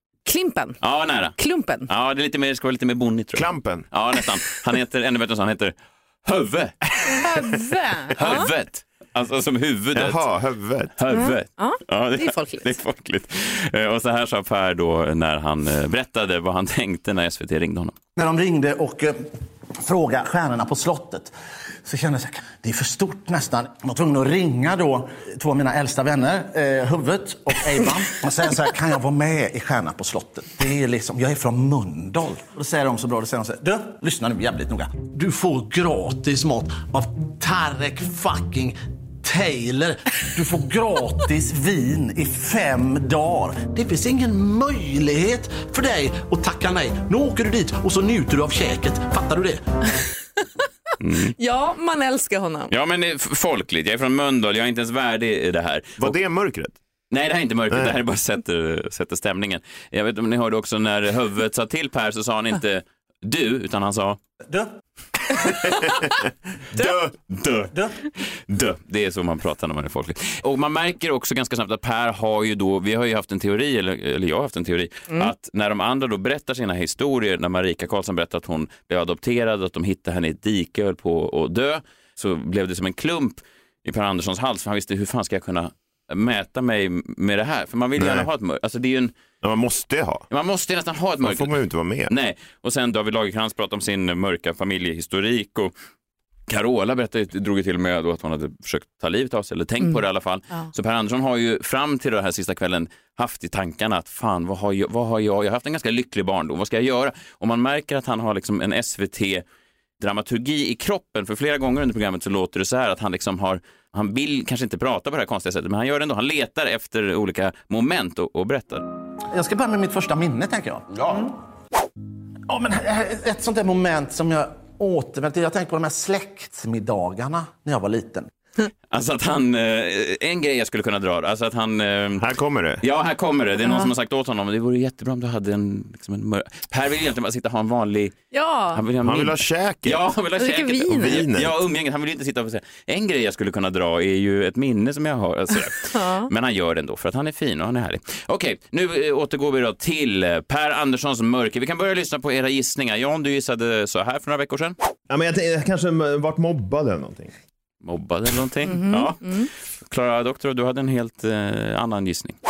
Klimpen? Ja, nära. Klumpen? Ja, det, är lite mer, det ska vara lite mer bonnigt tror jag. Klampen. Ja, nästan. Han heter, ännu bättre än så, han heter Höve. Höve? Hövet. Alltså som huvudet. Jaha, huvudet. Huvudet. Ja, Ja, det är folkligt. Det är folkligt. Eh, Och så här sa Per då när han eh, berättade vad han tänkte när SVT ringde honom. När de ringde och fråga Stjärnorna på slottet så kände jag det är för stort nästan. Jag var tvungen att ringa då två av mina äldsta vänner, eh, Huvudet och Eiban, och säga så här, kan jag vara med i Stjärnorna på slottet? Det är liksom, jag är från Mölndal. Och då säger de så bra, då säger de så här, du, lyssna nu jävligt noga. Du får gratis mat av Tarek fucking Taylor. Du får gratis vin i fem dagar. Det finns ingen möjlighet för dig att tacka nej. Nu åker du dit och så njuter du av käket. Fattar du det? Ja, man älskar honom. Ja, men det är folkligt. Jag är från Mölndal. Jag är inte ens värdig i det här. Var det mörkret? Nej, det här är inte mörkret. Det här är bara sätter, sätter stämningen. Jag vet inte om ni hörde också när huvudet sa till Per så sa han inte du, utan han sa Du, dö, dö, du. dö. Det är så man pratar när man är folklig. Och man märker också ganska snabbt att Per har ju då, vi har ju haft en teori, eller, eller jag har haft en teori, att när de andra då berättar sina historier, när Marika Karlsson berättar att hon blev adopterad, att de hittade henne i ett dike och höll på att dö, så blev det som en klump i Per Anderssons hals, för han visste hur fan ska jag kunna mäta mig med det här? För man vill Nej. gärna ha ett mörker. Alltså det är ju en, Ja, man måste ju ha. man måste nästan ha ett Man mörker. får man ju inte vara med. Nej, och sen David Lagercrantz pratade om sin mörka familjehistorik och Carola berättade, drog ju till med då att hon hade försökt ta livet av sig, eller tänkt på det i alla fall. Så Per Andersson har ju fram till den här sista kvällen haft i tankarna att fan, vad har jag, vad har jag, jag har haft en ganska lycklig barndom, vad ska jag göra? Och man märker att han har liksom en SVT dramaturgi i kroppen. För flera gånger under programmet så låter det så här att han liksom har, han vill kanske inte prata på det här konstiga sättet, men han gör det ändå. Han letar efter olika moment och, och berättar. Jag ska börja med mitt första minne, tänker jag. Ja. Ja, men ett sånt där moment som jag återvänder till. Jag tänker på de här släktmiddagarna när jag var liten. Alltså att han, eh, en grej jag skulle kunna dra, alltså att han... eh, Här kommer det. Ja, här kommer det. Det är någon som har sagt åt honom, det vore jättebra om du hade en, liksom en mör... Per vill egentligen bara sitta och ha en vanlig... Ja, Han vill ha, Han vill ha käket. Ja, han vill ha käket. vin. Och vinet. Ja, umgänget. Han vill inte sitta och säga. En grej jag skulle kunna dra är ju ett minne som jag har. Alltså, Men han gör det ändå för att han är fin och han är härlig. Okej, nu eh, återgår vi då till Per Anderssons mörker. Vi kan börja lyssna på era gissningar. Jan, du gissade så här för några veckor sedan. Ja, men jag tänkte, jag kanske varit mobbad eller någonting. Mobbad eller någonting. Ja. Klara Doktor, du hade en helt eh, annan gissning.